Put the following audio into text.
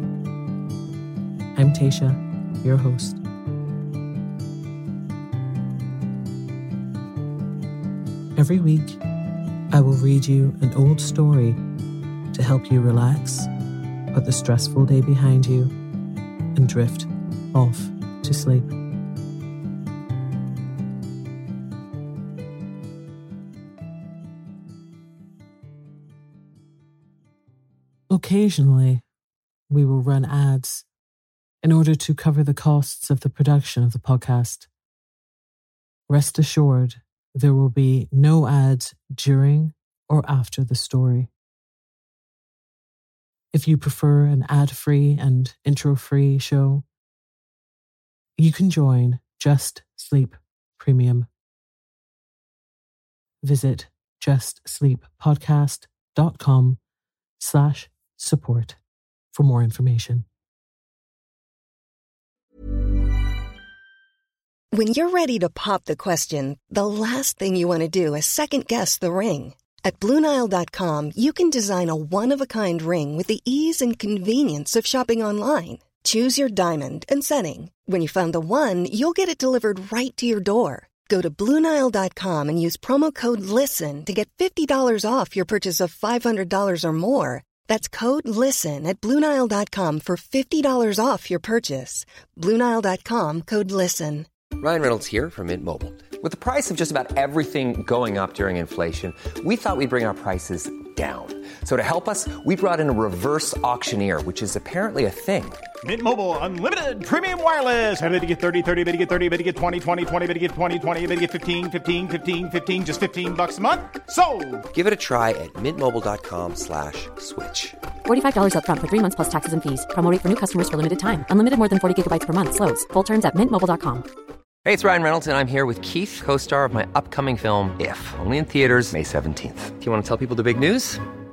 I'm Tasha, your host. Every week, I will read you an old story to help you relax, put the stressful day behind you, and drift off to sleep. Occasionally, we will run ads in order to cover the costs of the production of the podcast. Rest assured, there will be no ads during or after the story. If you prefer an ad free and intro free show, you can join Just Sleep Premium. Visit justsleeppodcast.com slash support for more information. When you're ready to pop the question, the last thing you want to do is second guess the ring. At Bluenile.com, you can design a one of a kind ring with the ease and convenience of shopping online. Choose your diamond and setting. When you find the one, you'll get it delivered right to your door. Go to Bluenile.com and use promo code LISTEN to get $50 off your purchase of $500 or more. That's code LISTEN at Bluenile.com for $50 off your purchase. Bluenile.com code LISTEN. Ryan Reynolds here from Mint Mobile. With the price of just about everything going up during inflation, we thought we'd bring our prices down. So to help us, we brought in a reverse auctioneer, which is apparently a thing. Mint Mobile unlimited premium wireless. Ready to get 30, 30, bit to get 30, bit to get 20, 20, 20, bit to get 20, 20, bit to get 15, 15, 15, 15 just 15 bucks a month. So, Give it a try at mintmobile.com slash switch. $45 upfront for three months plus taxes and fees. Promo rate for new customers for limited time. Unlimited more than 40 gigabytes per month. Slows. Full terms at mintmobile.com. Hey, it's Ryan Reynolds, and I'm here with Keith, co-star of my upcoming film, If, only in theaters May 17th. Do you want to tell people the big news?